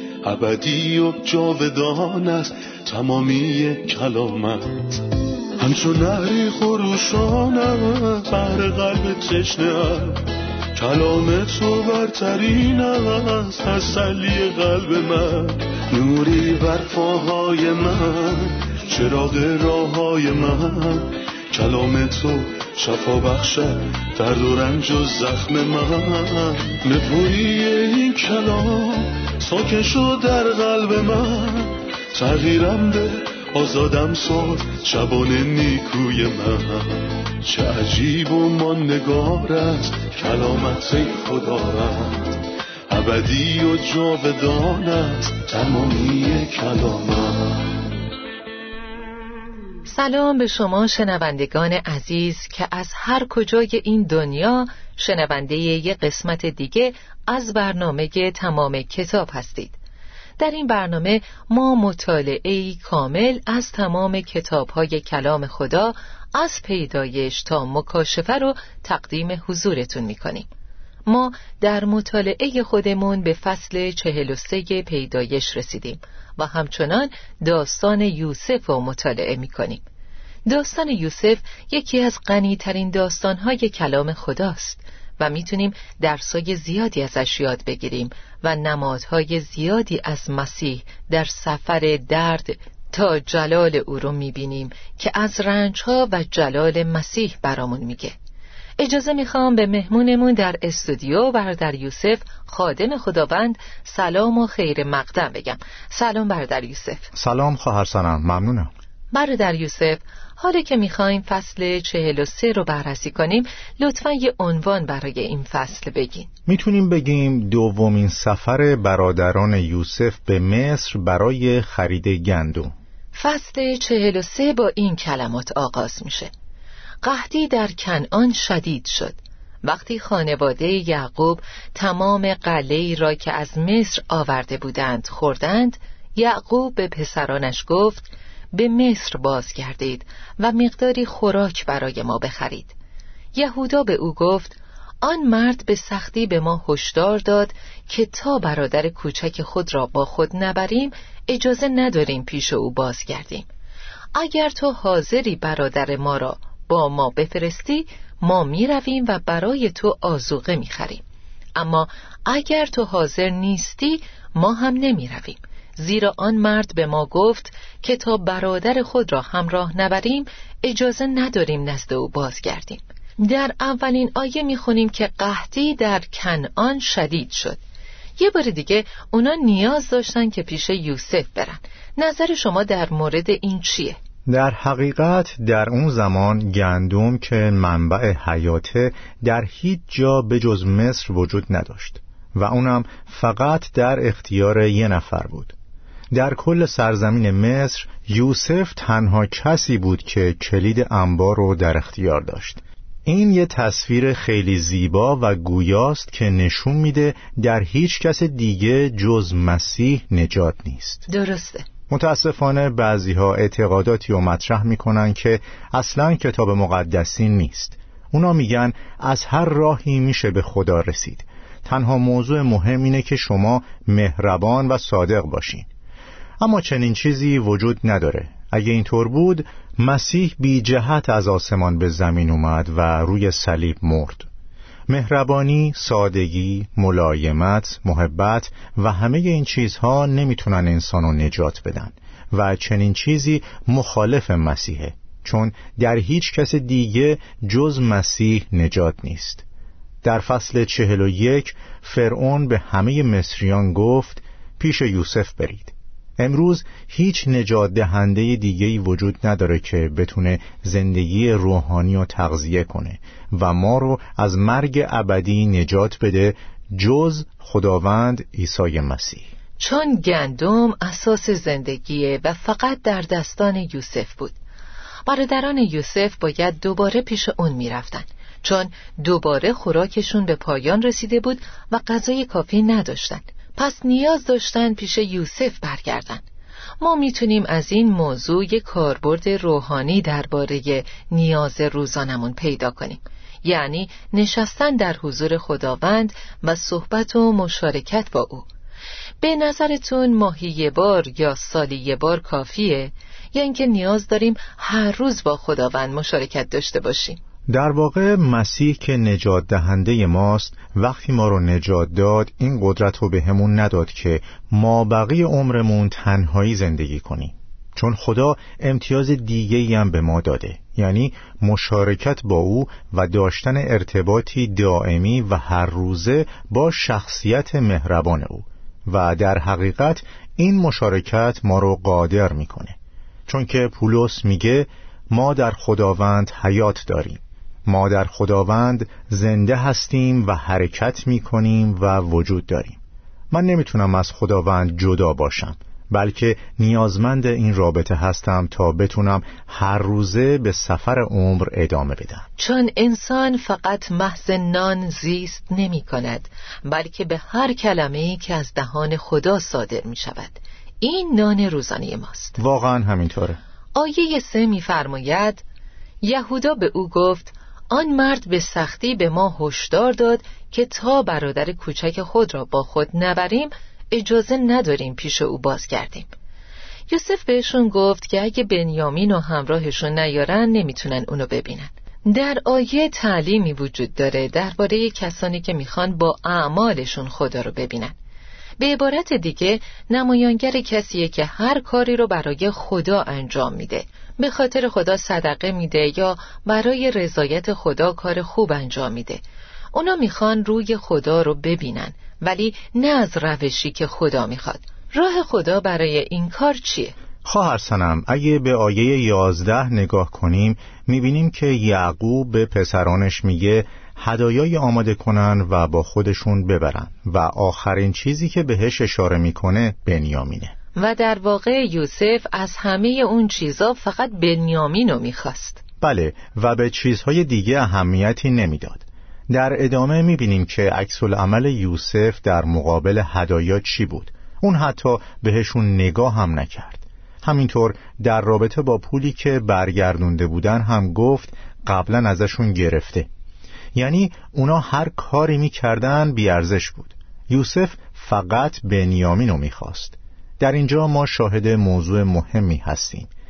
ابدی و جاودان است تمامی کلامت. همچون نهری خروشانه بر قلب تشنه کلام تو برترین است تسلی قلب من. نوری بر پاهای من چراغ راه های من. کلام تو شفا بخشد درد و رنج و زخم من. نپویی این کلام ساکن شد در قلب من. تغییرم به آزادم ساد شبان نیکوی من. چه عجیب و نگار است کلامت خدا رد ابدی و جاودان است تمامی کلامت. سلام به شما شنوندگان عزیز که از هر کجای این دنیا شنونده یک قسمت دیگه از برنامه تمام کتاب هستید. در این برنامه ما مطالعه کامل از تمام کتاب های کلام خدا از پیدایش تا مکاشفه رو تقدیم حضورتون می‌کنیم. ما در مطالعه خودمون به فصل چهل و سه پیدایش رسیدیم. و همچنان داستان یوسف رو مطالعه می‌کنیم. داستان یوسف یکی از غنیترین داستانهای کلام خداست و می‌تونیم درسای زیادی ازش یاد بگیریم و نمادهای زیادی از مسیح در سفر درد تا جلال او رو می‌بینیم که از رنجها و جلال مسیح برامون میگه. اجازه می‌خوام به مهمونمون در استودیو بردر یوسف خادم خداوند سلام و خیر مقدم بگم. سلام بردر یوسف. سلام خواهر سنم ممنونم. برادر یوسف حالا که می‌خوایم فصل چهل و سه رو بررسی کنیم لطفا یه عنوان برای این فصل بگین. می‌تونیم بگیم دومین سفر برادران یوسف به مصر برای خرید گندم. فصل چهل و سه با این کلمات آغاز میشه. قحطی در کنعان شدید شد. وقتی خانواده یعقوب تمام قله را که از مصر آورده بودند خوردند یعقوب به پسرانش گفت به مصر بازگردید و مقداری خوراک برای ما بخرید. یهودا به او گفت آن مرد به سختی به ما هشدار داد که تا برادر کوچک خود را با خود نبریم اجازه نداریم پیش او بازگردیم. اگر تو حاضری برادر ما را با ما بفرستی ما می رویم و برای تو آزوقه می خریم اما اگر تو حاضر نیستی ما هم نمی رویم زیرا آن مرد به ما گفت که تا برادر خود را همراه نبریم اجازه نداریم نزد او بازگردیم. در اولین آیه می‌خونیم که قحطی در کنعان شدید شد. یه بار دیگه اونا نیاز داشتن که پیش یوسف برن. نظر شما در مورد این چیه؟ در حقیقت در اون زمان گندم که منبع حیاته در هیچ جا به جز مصر وجود نداشت و اونم فقط در اختیار یه نفر بود. در کل سرزمین مصر یوسف تنها کسی بود که کلید انبار رو در اختیار داشت. این یه تصویر خیلی زیبا و گویاست که نشون میده در هیچ کس دیگه جز مسیح نجات نیست. درسته. متاسفانه بعضی ها اعتقاداتی و مطرح می‌کنن که اصلا کتاب مقدسی نیست. اونا میگن از هر راهی میشه به خدا رسید. تنها موضوع مهم اینه که شما مهربان و صادق باشین. اما چنین چیزی وجود نداره. اگه اینطور بود مسیح بی جهت از آسمان به زمین اومد و روی صلیب مرد. مهربانی، سادگی، ملایمت، محبت و همه این چیزها نمی‌تونن انسانو نجات بدن و چنین چیزی مخالف مسیحه چون در هیچ کس دیگه جز مسیح نجات نیست. در فصل چهل و یک فرعون به همه مصریان گفت پیش یوسف برید. امروز هیچ نجات دهنده دیگهی وجود نداره که بتونه زندگی روحانی رو تغذیه کنه و ما رو از مرگ ابدی نجات بده جز خداوند عیسی مسیح. چون گندم اساس زندگیه و فقط در دستان یوسف بود. برادران یوسف باید دوباره پیش اون می‌رفتن. چون دوباره خوراکشون به پایان رسیده بود و غذای کافی نداشتند پس نیاز داشتن پیش یوسف برگردن. ما می‌تونیم از این موضوع یک کاربرد روحانی درباره نیاز روزانمون پیدا کنیم. یعنی نشستن در حضور خداوند و صحبت و مشارکت با او. به نظرتون ماهی یه بار یا سالی یه بار کافیه؟ یا اینکه نیاز داریم هر روز با خداوند مشارکت داشته باشیم؟ در واقع مسیح که نجات دهنده ماست وقتی ما رو نجات داد این قدرت رو به همون نداد که ما بقیه عمرمون تنهایی زندگی کنیم. چون خدا امتیاز دیگه هم به ما داده. یعنی مشارکت با او و داشتن ارتباطی دائمی و هر روزه با شخصیت مهربان او. و در حقیقت این مشارکت ما رو قادر می‌کنه. چون که پولس میگه ما در خداوند حیات داریم. ما در خداوند زنده هستیم و حرکت می‌کنیم و وجود داریم. من نمی‌تونم از خداوند جدا باشم بلکه نیازمند این رابطه هستم تا بتونم هر روزه به سفر عمر ادامه بدم. چون انسان فقط محض نان زیست نمی کند بلکه به هر کلمه ای که از دهان خدا صادر می شود این نان روزانه ماست. واقعا همینطوره. آیه سه میفرماید یهودا به او گفت آن مرد به سختی به ما هشدار داد که تا برادر کوچک خود را با خود نبریم اجازه نداریم پیش او باز کردیم یوسف بهشون گفت که اگه بنیامین و همراهشون نیارن نمی‌تونن اونو ببینن. در آیه تعلیمی وجود داره درباره کسانی که می‌خوان با اعمالشون خدا رو ببینن. به عبارت دیگه نمایانگر کسیه که هر کاری رو برای خدا انجام میده. به خاطر خدا صدقه میده یا برای رضایت خدا کار خوب انجام میده. اونا می‌خوان روی خدا رو ببینن ولی نه از روشی که خدا می‌خواد. راه خدا برای این کار چیه؟ خواهر سنم اگه به آیه یازده نگاه کنیم می‌بینیم که یعقوب به پسرانش میگه هدایای آماده کنن و با خودشون ببرن. و آخرین چیزی که بهش اشاره می‌کنه بنیامینه. و در واقع یوسف از همه اون چیزا فقط بنیامین رو می‌خواست. بله و به چیزهای دیگه اهمیتی نمی‌داد. در ادامه می‌بینیم که عکس عمل یوسف در مقابل هدایا چی بود. اون حتی بهشون نگاه هم نکرد. همینطور در رابطه با پولی که برگردونده بودن هم گفت قبلا ازشون گرفته. یعنی اونا هر کاری می‌کردن بیارزش بود. یوسف فقط بنیامین رو می‌خواست. در اینجا ما شاهد موضوع مهمی هستیم.